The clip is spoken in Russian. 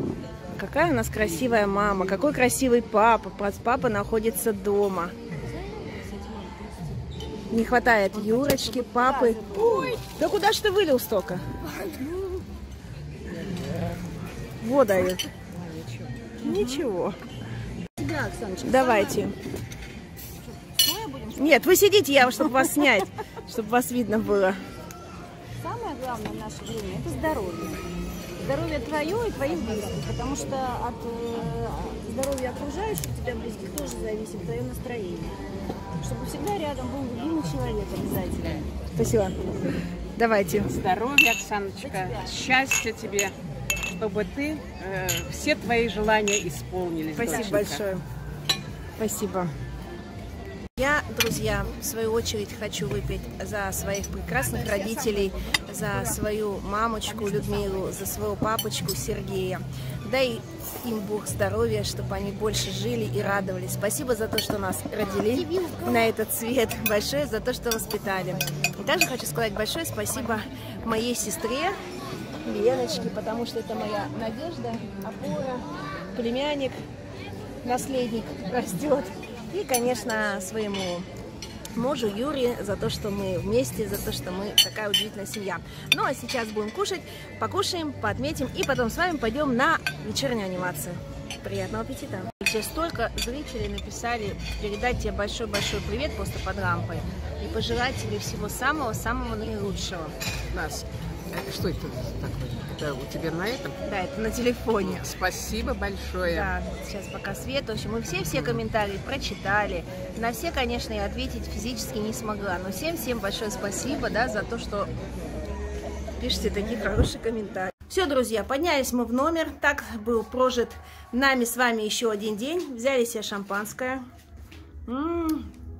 какая у нас красивая мама. Какой красивый папа. Папа находится дома. Не хватает Юрочки, папы. Ой, да куда ж ты вылил столько? Вот дает. Ничего. Давайте. Нет, вы сидите, я, чтобы вас снять, чтобы вас видно было. Самое главное в наше время – это здоровье. Здоровье твое и твоих близких, потому что от э, здоровья окружающих тебя близких тоже зависит твое настроение. Чтобы всегда рядом был любимый человек обязательно. Спасибо. Давайте. Здоровья, Оксаночка, счастья тебе, чтобы ты э, все твои желания исполнились. Спасибо доченька. большое. Спасибо. Я, друзья, в свою очередь хочу выпить за своих прекрасных родителей, за свою мамочку Людмилу, за своего папочку Сергея. Дай им Бог здоровья, чтобы они больше жили и радовались. Спасибо за то, что нас родили на этот свет. Большое за то, что воспитали. И также хочу сказать большое спасибо моей сестре Леночке, потому что это моя надежда, опора, племянник, наследник растет. И, конечно, своему мужу Юре за то, что мы вместе, за то, что мы такая удивительная семья. Ну, а сейчас будем кушать, покушаем, поотметим, и потом с вами пойдем на вечернюю анимацию. Приятного аппетита! Уже столько зрителей написали передать тебе большой-большой привет просто под лампой и пожелать тебе всего самого-самого наилучшего. Нас. Э, Что это такое? Это у тебя на этом? Да, это на телефоне. Спасибо большое. Да, сейчас пока свет. В общем, мы все-все комментарии прочитали. На все, конечно, я ответить физически не смогла. Но всем-всем большое спасибо, да, за то, что пишите такие хорошие комментарии. Все, друзья, поднялись мы в номер. Так был прожит нами с вами еще один день. Взяли себе шампанское. М-м,